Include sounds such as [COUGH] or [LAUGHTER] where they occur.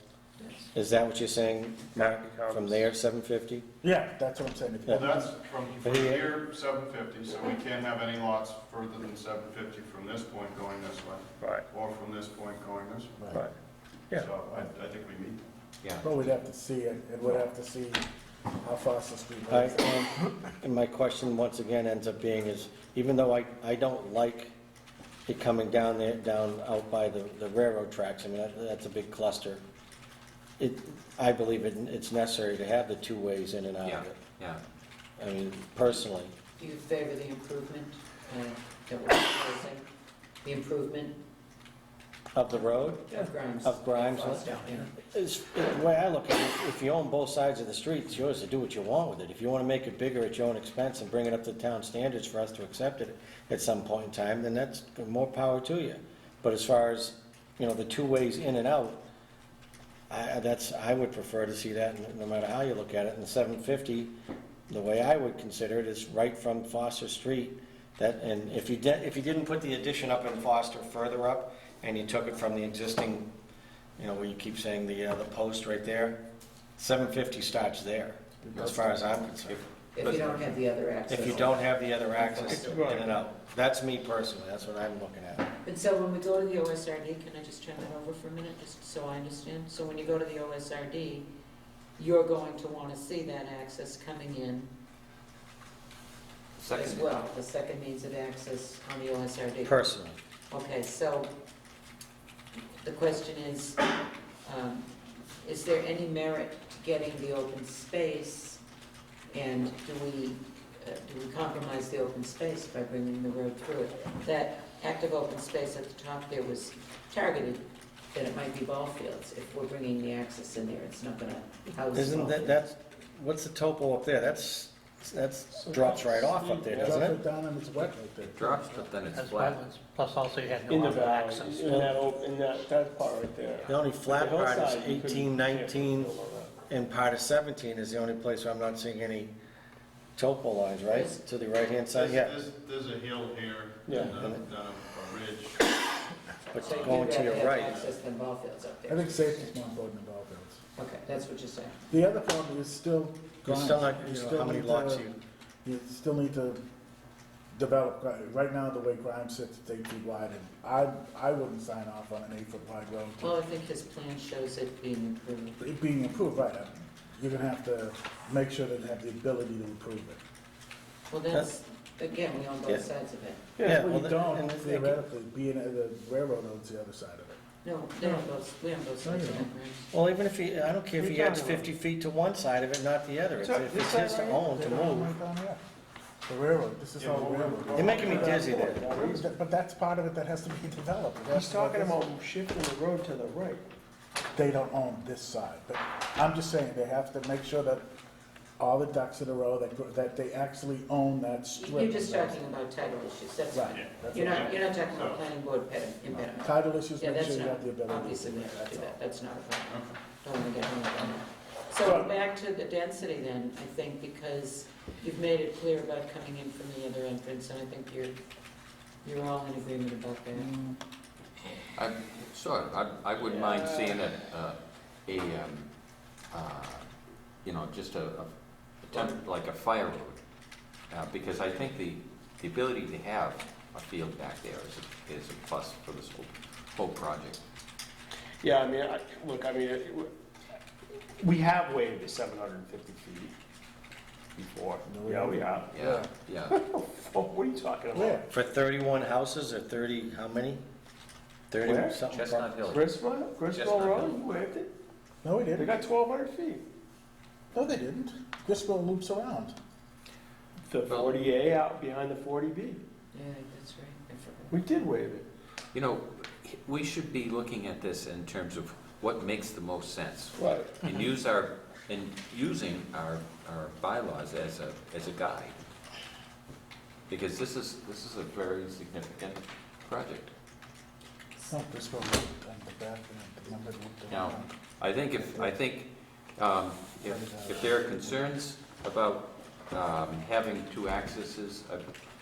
Is that what you're saying, Mark, from there, 750? Yeah, that's what I'm saying. If you Well, go- that's from, from here, seven fifty, so we can't have any lots further than seven fifty from this point going this way, Right, or from this point going this way. right. Yeah. So I, I think we meet. Yeah. But we'd have to see it, and we'd have to see how fast the speed I, goes. um, and my question once again ends up being is, even though I, I don't like it coming down there, down out by the, the railroad tracks, I mean, that, that's a big cluster. It, I believe it, it's necessary to have the two ways in and out Yeah, of it. yeah. I mean, personally, Do you favor the improvement uh, that we're proposing? The improvement of the road, of Grimes? Of Grimes, huh? Foster, yeah. is, the way I look at it, if you own both sides of the street, it's yours to do what you want with it. If you wanna make it bigger at your own expense and bring it up to town standards for us to accept it at some point in time, then that's more power to you. But as far as, you know, the two ways in and out, I, I- that's, I would prefer to see that, no- no matter how you look at it. And the seven fifty, the way I would consider it is right from Foster Street. That, and if you did, if you didn't put the addition up in Foster further up, and you took it from the existing, you know, where you keep saying the, uh, the post right there, seven fifty starts there, as far as I'm concerned. If you don't have the other access. If you don't have the other access in and out. That's me personally, that's what I'm looking at. And so when we go to the OSRD, can I just turn that over for a minute, just so I understand? So when you go to the OSRD, you're going to want to see that access coming in as Second, well, the second means of access on the OSRD. Personally, Okay, so the question is, um, is there any merit to getting the open space? And do we, uh, do we compromise the open space by bringing the road through it? That active open space at the top there was targeted, that it might be ball fields. If we're bringing the access in there, it's not gonna house. isn't ball that, fields. that's, what's the topo up there? That's, that's, drops right off up there, doesn't Drop it? it down and it's wet right there. it drops, but then it's As flat. wetlands, plus also you had In no the other valley, access. in that, op- in that, that part right there. The only flat part is Hillside, you couldn't- eighteen, nineteen, can't build on that. and part of seventeen is the only place where I'm not seeing any topo lines, right? To the right-hand side, yeah, There's, there's a hill here, Yeah. and a, and a ridge. but So you'd going to rather your have right. Access than ball fields up I there. think safety's more important than all those. Okay, that's what you're saying. The other problem is still You're Grimes. still not, You you know, still how many need lots to- you, You still need to develop, Gri- right now, the way Grimes sits, it's eight feet wide, and I, I wouldn't sign off on an eight-foot wide road. to- Well, I think his plan shows it being improved. It being improved, right, I- you're gonna have to make sure that they have the ability to improve it. Well, that's, again, we own Yeah. both sides of it. Yeah, Yeah, well, well, you the- don't and I think- theoretically, being at the railroad owns the other side of it. No, they own both, we own both No, you sides of it. don't. right? well, even if he, I don't care if he You're adds talking about- fifty feet to one side of it, not the other, if It's- if this it's side his to right own They to don't own move. right down here. The railroad, this is Yeah, all but we're- railroad. You're making me dizzy there. But that's part of it that has to be [LAUGHS] developed. It has He's to go talking this way. about shifting the road to the right. they don't own this side, but I'm just saying, they have to make sure that all the ducks in a row, that, that they actually own that strip. You're just talking about title issues, that's Right. fine. that's You're what- not, you're not talking about planning board pedi- impediment. Title issues, Yeah, make sure that's you not, have the ability to obviously, do we that, have to do that's all. that, that's not a problem. Don't want to get hung up on that. So Right. back to the density then, I think, because you've made it clear about coming in from the other entrance, and I think you're, you're all in agreement about that. Mm. I, sure, I, I wouldn't mind seeing a, uh, a, um, uh, you know, just a, a, attempt- like a fire road. Uh, because I think the, the ability to have a field back there is, a- is a plus for this whole, whole project. Yeah, I mean, I, look, I mean, it- we have waived the seven hundred and fifty feet before. No, we Yeah, we haven't. have. Yeah, yeah. Oh, What are you talking about? Where? For thirty-one houses or thirty, how many? Thirty Where? something. Chestnut Hill. Griswold, Griswold Chestnut Road, Hill. you waived it? No, we They didn't, got twelve hundred feet. no, they didn't, Griswold loops around. The forty A out behind the forty B. Yeah, that's right, I forgot. We did waive it. You know, we should be looking at this in terms of what makes the most sense. Right. and use our, and using our, our bylaws as a, as a guide. Because this is, this is a very significant project. It's not Griswold loop on the back, and the numbered loop. No. I think if, I think, um, if, if there are concerns about, um, having two accesses, I-